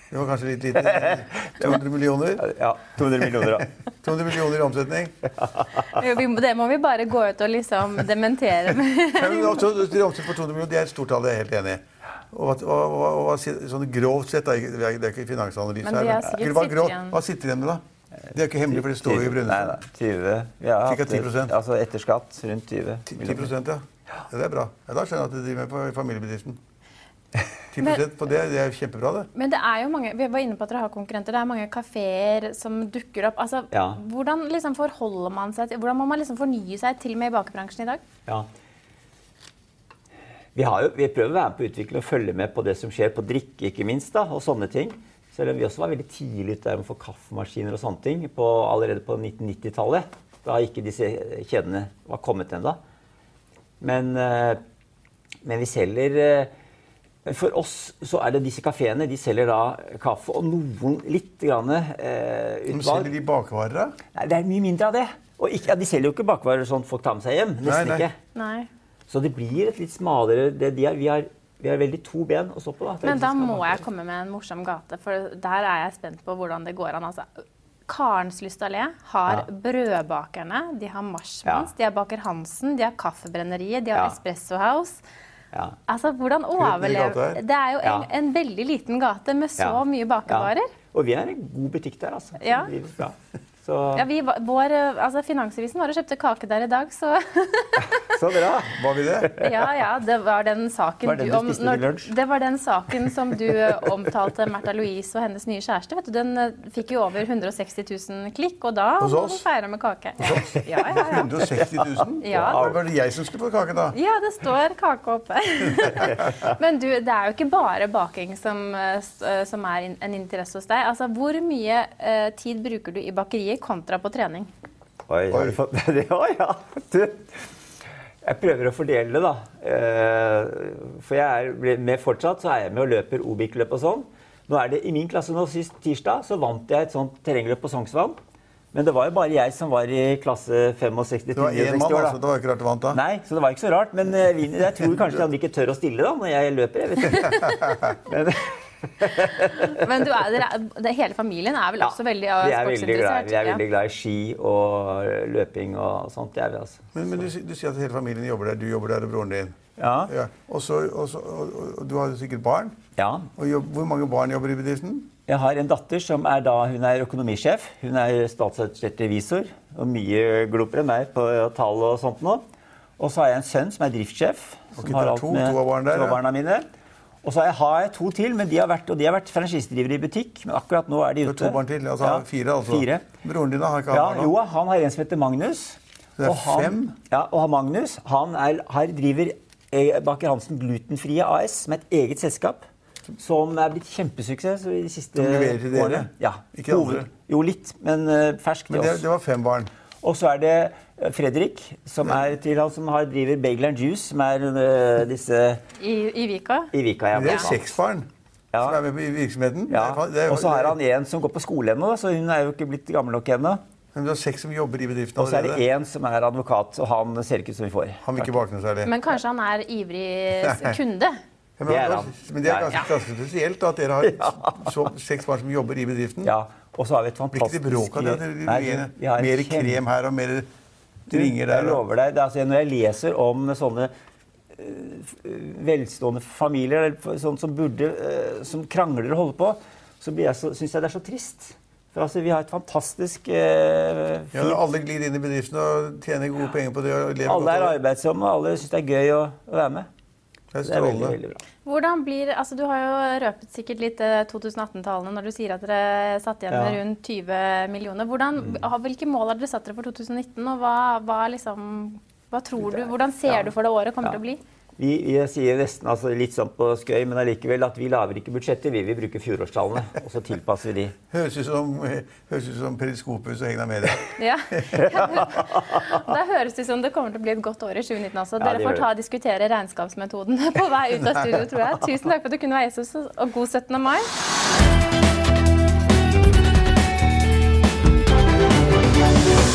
Det var kanskje litt lite. 200 millioner? Ja, 200 millioner, da. 200 millioner i omsetning. eh, vi, må- det må vi bare gå ut og liksom dementere med. Ja, men også, de omsatt for 200 millioner, det er et stort tall, det er jeg helt enig i. Og, hva- og, og, og hva sier- sånn grovt sett, da, ikke- det er det er ikke finansanalyse Men de her, har sikkert hva, sitter grovt- igjen. hva sitter igjen med, da? Det er jo ikke hemmelig, for det står jo i Nei, nei, Brønnøysund. 20. Vi har Cirka hatt et- 10%. Altså etter skatt rundt 20. 10 millioner. ja. ja. Det er bra. Ja, da skjønner jeg at du driver med på- i familiebedriften. 10 på det, det er kjempebra, det. Men det er jo mange, vi var inne på at dere har konkurrenter. Det er mange kafeer som dukker opp. Altså, Ja. Hvordan liksom forholder man seg til, hvordan må man liksom fornye seg til og med i bakebransjen i dag? Ja. Vi, har jo, vi prøver å være med på utvikling og følge med på det som skjer på drikke, ikke minst, da, og sånne ting. Selv om vi også var veldig tidlig ute der med å få kaffemaskiner og sånne ting på, allerede på 1990-tallet. Da ikke disse kjedene var kommet ennå. Men, eh, men vi selger eh, men For oss så er det disse kafeene. De selger da kaffe og noen litt grann, eh, Som utvalg. selger de bakvarer, da. Nei, det er mye mindre av det. Og ikke, ja, de selger jo ikke bakvarer sånn folk tar med seg hjem. Nesten nei. ikke. Nei. Så det blir et litt smalere det de er. Vi har, vi har veldig to ben å stå på. Da. Det er liksom- Men det da som skal må være- jeg komme med en morsom gate, for der er jeg spent på hvordan det går an. altså. Karens Lyst allé har Ja. brødbakerne, de har Marshmans, Ja. de har Baker Hansen, de har Kaffebrenneriet, de har Ja. Espresso House. Ja. Altså, hvordan liten gate overleve her. Det er jo en, Ja. en veldig liten gate med så Ja. mye bakervarer. Ja. Og vi er en god butikk der, altså. som Ja. drives bra. Så, Ja, vi, var- vår, eh, altså, Finansavisen var og kjøpte kake der i dag, så så bra. Var vi det? ja, ja, det var den saken Var det den du spiste til lunsj? Det var den saken som du eh, omtalte Märtha Louise og hennes nye kjæreste. Vet du, den eh, fikk jo over 160 000 klikk, og da Hos må oss? du feire med kake. Ja, ja, ja. 160 000? Ja. Da var det jeg som skulle få kake, da. Ja, det står kake oppe. Men du, det er jo ikke bare baking som, eh, s- eh, som er in- en interesse hos deg. Altså, Hvor mye eh, tid bruker du i bakeriet kontra på trening? Oi, har Oi. du fått med det? Å, ja. Du. Jeg prøver å fordele det, da. Eh, For jeg er med fortsatt, så er jeg med og løper Obik-løp og sånn. Nå er det I min klasse nå sist tirsdag så vant jeg et sånt terrengløp på Sognsvann. Men det var jo bare jeg som var i klasse 65 Det var én 69 år, mann, da. altså. Det var jo ikke rart du vant da. Nei, så det var ikke så rart. Men eh, Vinny, jeg tror kanskje han ikke tør å stille da, når jeg løper. Jeg vet ikke. Men du er, dere er, det, Hele familien er vel også veldig eh, vi er veldig glad, sportsinteressert? vi er Ja. veldig glad i ski og eh, løping og sånt. Det er vi, altså. Men, men du, si- du sier at hele familien jobber der. Du jobber der, og broren din. Ja. Ja. Og, så, og, så, og, og, og du har jo sikkert barn. ja. Og jobb, hvor mange barn jobber i bedriften? Jeg har en datter som er da hun er økonomisjef. Hun er statsautorisert revisor og mye glopere enn meg på tall og sånt nå. Og så har jeg en sønn som er driftssjef. Ok, som har det er alt to- med to av barn der, ja. barna mine. Og så har jeg, har jeg to til, men de har vært, og de har vært franchisedrivere i butikk. Men akkurat nå er de Du ute. har to barn til? Altså Ja, fire, altså? Fire. Broren din da, har ikke Ja, hatt barn? jo, da? han har en som heter Magnus. Så det er og han, fem? Ja, og han Magnus han er, her driver eh, Baker Hansen Glutenfrie AS, som er et eget selskap. Som er blitt kjempesuksess i de siste Som leverer til dere? årene. Ja. Ikke andre? Jo, litt, men eh, fersk til Men det, oss. det var fem barn. Og så er det eh, Fredrik, som er til han som har, driver Bagel and Juice, som er eh, disse I, i Vika. i Vika. Men det er blant annet. seks barn Ja. som er med på i virksomheten. Ja. Det er fa- det er- Og så har han en som går på skole ennå, så hun er jo ikke blitt gammel nok ennå. Men du har seks som jobber i bedriften Og så er allerede. det én som er advokat, og han ser ikke ut som vi får. Han vil ikke bake noe særlig. Men kanskje han er ivrig s- kunde? Ja, Det er men, han. men det er Ja. ganske, ganske spesielt da, at dere har så, seks barn som jobber i bedriften. Ja, og så har vi et Blir ikke fantastisk det bråk av det? at dere- Nei, mer- vi har en Mer kjempe- krem her og mer Du, ringer Jeg der. og- lover deg. Det er, altså, når jeg leser om sånne eh, f- velstående familier eller f- sånn som, burde, eh, som krangler og holder på, så blir jeg så- syns jeg det er så trist. For altså, vi har et fantastisk eh, fint Ja, når alle glir inn i bedriften og tjener gode penger på det. og lever Alle godt er av det. arbeidsomme, og alle syns det er gøy å, å være med. Det er Det er veldig, strålende. veldig bra. Hvordan blir, altså Du har jo røpet sikkert litt eh, 2018-tallene når du sier at dere satt igjen med Ja. Mm. rundt 20 millioner. Hvordan, ha- Hvilke mål har dere satt dere for 2019, og hva, hva, liksom, hva tror du, hvordan ser ja. du for det året kommer Ja. til å bli? Vi, vi sier nesten altså, litt sånn på skøy, men allikevel at vi lager ikke budsjetter. Vi vil bruke fjorårstallene, og så tilpasser vi de. Høres ut som, høres ut som Periskopus og Egna Media. Ja. da høres det ut som det kommer til å bli et godt år i 2019 også. Ja, Dere det gjør får ta det. og diskutere regnskapsmetoden på vei ut av studio, tror jeg. Tusen takk for at du kunne være gjest hos oss, og god 17. mai.